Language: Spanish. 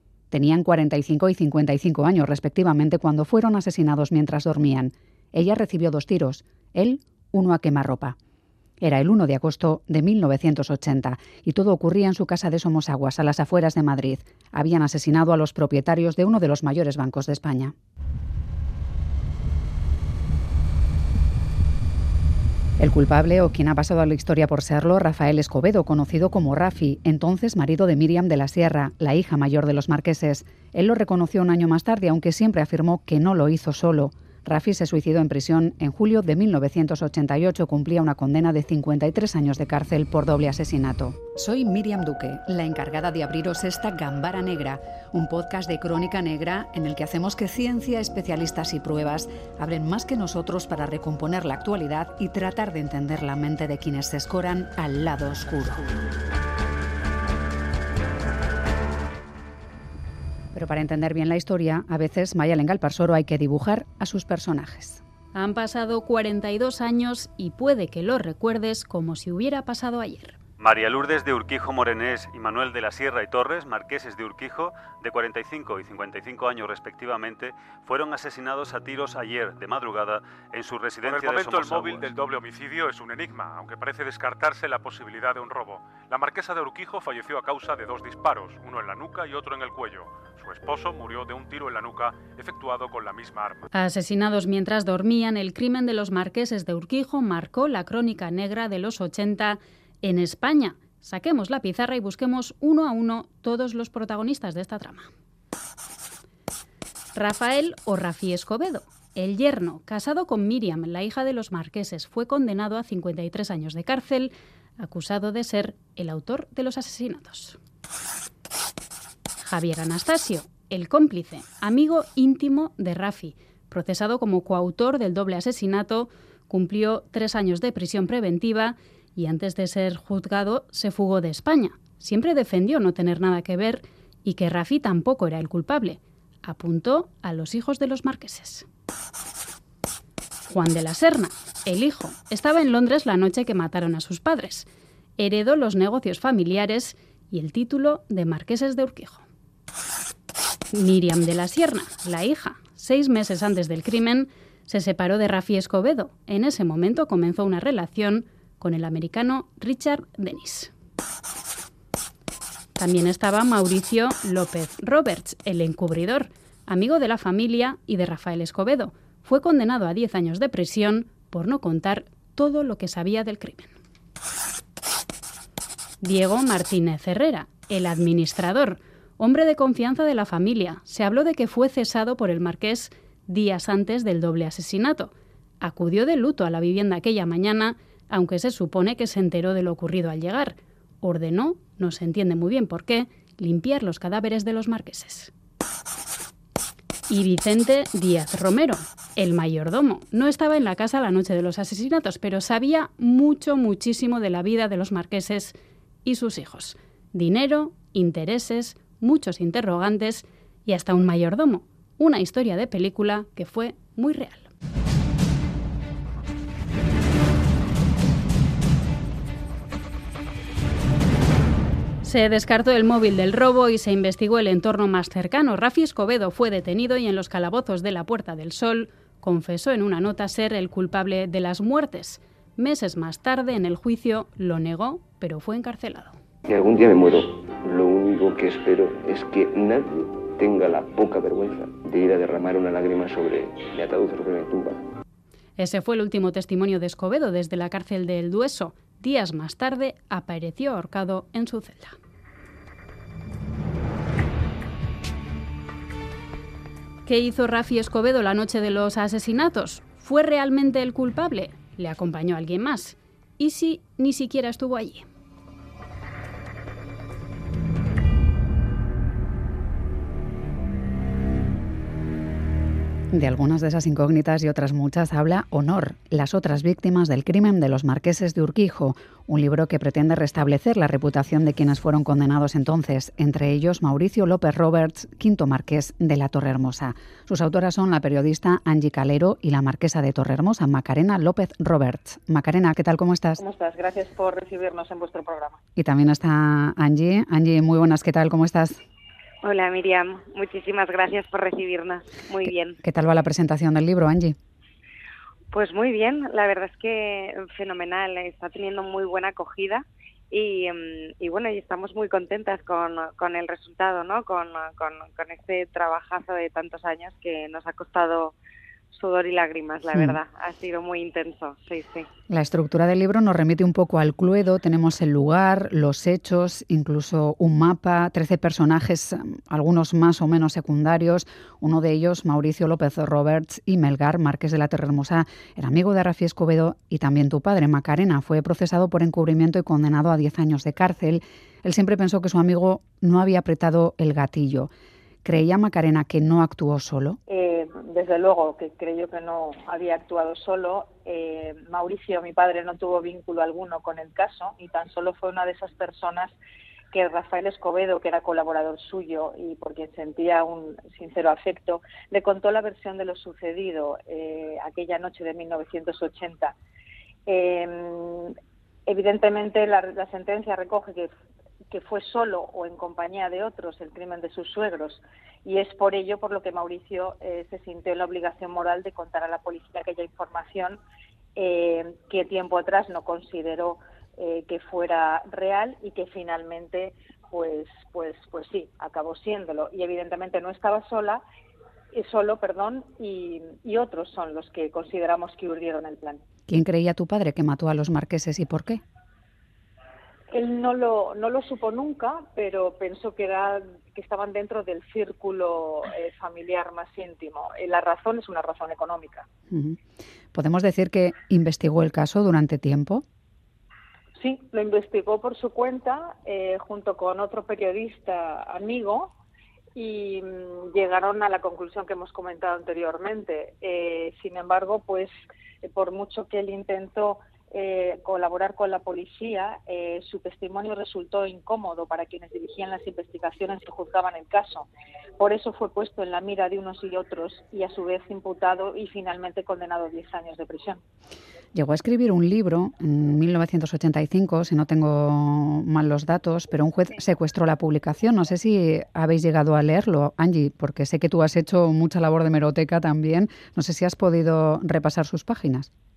Tenían 45 y 55 años respectivamente cuando fueron asesinados mientras dormían. Ella recibió dos tiros, él uno a quemarropa. Era el 1 de agosto de 1980 y todo ocurría en su casa de Somosaguas, a las afueras de Madrid. Habían asesinado a los propietarios de uno de los mayores bancos de España. El culpable, o quien ha pasado a la historia por serlo, Rafael Escobedo, conocido como Rafi, entonces marido de Miriam de la Sierra, la hija mayor de los marqueses. Él lo reconoció un año más tarde, aunque siempre afirmó que no lo hizo solo. Rafi se suicidó en prisión en julio de 1988. Cumplía una condena de 53 años de cárcel por doble asesinato. Soy Miriam Duque, la encargada de abriros esta Gambara Negra, un podcast de crónica negra en el que hacemos que ciencia, especialistas y pruebas hablen más que nosotros para recomponer la actualidad y tratar de entender la mente de quienes se escoran al lado oscuro. Pero para entender bien la historia, a veces Maya Lengal Parsoro hay que dibujar a sus personajes. Han pasado 42 años y puede que lo recuerdes como si hubiera pasado ayer. María Lourdes de Urquijo Morenés y Manuel de la Sierra y Torres, marqueses de Urquijo, de 45 y 55 años respectivamente, fueron asesinados a tiros ayer, de madrugada, en su residencia Por el momento, de el móvil del doble homicidio es un enigma, aunque parece descartarse la posibilidad de un robo. La marquesa de Urquijo falleció a causa de dos disparos, uno en la nuca y otro en el cuello. Su esposo murió de un tiro en la nuca efectuado con la misma arma. Asesinados mientras dormían, el crimen de los marqueses de Urquijo marcó la crónica negra de los 80 en España. Saquemos la pizarra y busquemos uno a uno todos los protagonistas de esta trama. Rafael o Rafi Escobedo. El yerno, casado con Miriam, la hija de los marqueses, fue condenado a 53 años de cárcel, acusado de ser el autor de los asesinatos. Javier Anastasio, el cómplice, amigo íntimo de Rafi, procesado como coautor del doble asesinato, cumplió tres años de prisión preventiva y antes de ser juzgado se fugó de España. Siempre defendió no tener nada que ver y que Rafi tampoco era el culpable. Apuntó a los hijos de los marqueses. Juan de la Serna, el hijo, estaba en Londres la noche que mataron a sus padres. Heredó los negocios familiares y el título de marqueses de Urquijo. Miriam de la Sierna, la hija, seis meses antes del crimen, se separó de Rafi Escobedo. En ese momento comenzó una relación con el americano Richard Dennis. También estaba Mauricio López Roberts, el encubridor, amigo de la familia y de Rafael Escobedo. Fue condenado a 10 años de prisión por no contar todo lo que sabía del crimen. Diego Martínez Herrera, el administrador, hombre de confianza de la familia. Se habló de que fue cesado por el marqués días antes del doble asesinato. Acudió de luto a la vivienda aquella mañana, aunque se supone que se enteró de lo ocurrido al llegar. Ordenó, no se entiende muy bien por qué, limpiar los cadáveres de los marqueses. Y Vicente Díaz Romero, el mayordomo, no estaba en la casa la noche de los asesinatos, pero sabía mucho, muchísimo de la vida de los marqueses y sus hijos. Dinero, intereses, muchos interrogantes y hasta un mayordomo. Una historia de película que fue muy real. Se descartó el móvil del robo y se investigó el entorno más cercano. Rafi Escobedo fue detenido y en los calabozos de la Puerta del Sol confesó en una nota ser el culpable de las muertes. Meses más tarde, en el juicio, lo negó, pero fue encarcelado. Y algún día me muero. Lo único que espero es que nadie tenga la poca vergüenza de ir a derramar una lágrima sobre mi ataúd sobre mi tumba. Ese fue el último testimonio de Escobedo desde la cárcel de El Dueso. Días más tarde apareció ahorcado en su celda. ¿Qué hizo Rafi Escobedo la noche de los asesinatos? ¿Fue realmente el culpable? ¿Le acompañó alguien más? ¿Y si ni siquiera estuvo allí? De algunas de esas incógnitas y otras muchas habla Honor, las otras víctimas del crimen de los marqueses de Urquijo, un libro que pretende restablecer la reputación de quienes fueron condenados entonces, entre ellos Mauricio López Roberts, quinto marqués de la Torre Hermosa. Sus autoras son la periodista Angie Calero y la marquesa de Torre Hermosa, Macarena López Roberts. Macarena, ¿qué tal? ¿Cómo estás? ¿Cómo estás? Gracias por recibirnos en vuestro programa. Y también está Angie. Angie, muy buenas, ¿qué tal? ¿Cómo estás? Hola Miriam, muchísimas gracias por recibirnos. Muy bien. ¿Qué tal va la presentación del libro, Angie? Pues muy bien, la verdad es que fenomenal, está teniendo muy buena acogida y, mm, bueno, y estamos muy contentas con, con el resultado, ¿no? Con, con, con este trabajazo de tantos años que nos ha costado sudor y lágrimas, la verdad. Ha sido muy intenso, sí, sí. La estructura del libro nos remite un poco al cluedo. Tenemos el lugar, los hechos, incluso un mapa, 13 personajes, algunos más o menos secundarios. Uno de ellos, Mauricio López Roberts y Melgar, Márquez de la Terremosa, era amigo de Rafi Escobedo y también tu padre, Macarena. Fue procesado por encubrimiento y condenado a 10 años de cárcel. Él siempre pensó que su amigo no había apretado el gatillo. ¿Creía Macarena que no actuó solo? Eh, desde luego que creyó que no había actuado solo. Eh, Mauricio, mi padre, no tuvo vínculo alguno con el caso y tan solo fue una de esas personas que Rafael Escobedo, que era colaborador suyo y por quien sentía un sincero afecto, le contó la versión de lo sucedido eh, aquella noche de 1980. evidentemente la, la sentencia recoge que que fue solo o en compañía de otros el crimen de sus suegros y es por ello por lo que Mauricio eh, se sintió en la obligación moral de contar a la policía aquella información eh, que tiempo atrás no consideró eh, que fuera real y que finalmente pues pues pues sí acabó siéndolo y evidentemente no estaba sola solo perdón y, y otros son los que consideramos que urdieron el plan. ¿Quién creía tu padre que mató a los marqueses y por qué? Él no lo, no lo supo nunca, pero pensó que, era, que estaban dentro del círculo eh, familiar más íntimo. Y la razón es una razón económica. ¿Podemos decir que investigó el caso durante tiempo? Sí, lo investigó por su cuenta eh, junto con otro periodista amigo y mm, llegaron a la conclusión que hemos comentado anteriormente. Eh, sin embargo, pues por mucho que él intentó eh, colaborar con la policía, eh, su testimonio resultó incómodo para quienes dirigían las investigaciones y juzgaban el caso. Por eso fue puesto en la mira de unos y otros y a su vez imputado y finalmente condenado a 10 años de prisión. Llegó a escribir un libro en 1985, si no tengo mal los datos, pero un juez secuestró la publicación. No sé si habéis llegado a leerlo, Angie, porque sé que tú has hecho mucha labor de meroteca también. No sé si has podido repasar sus páginas.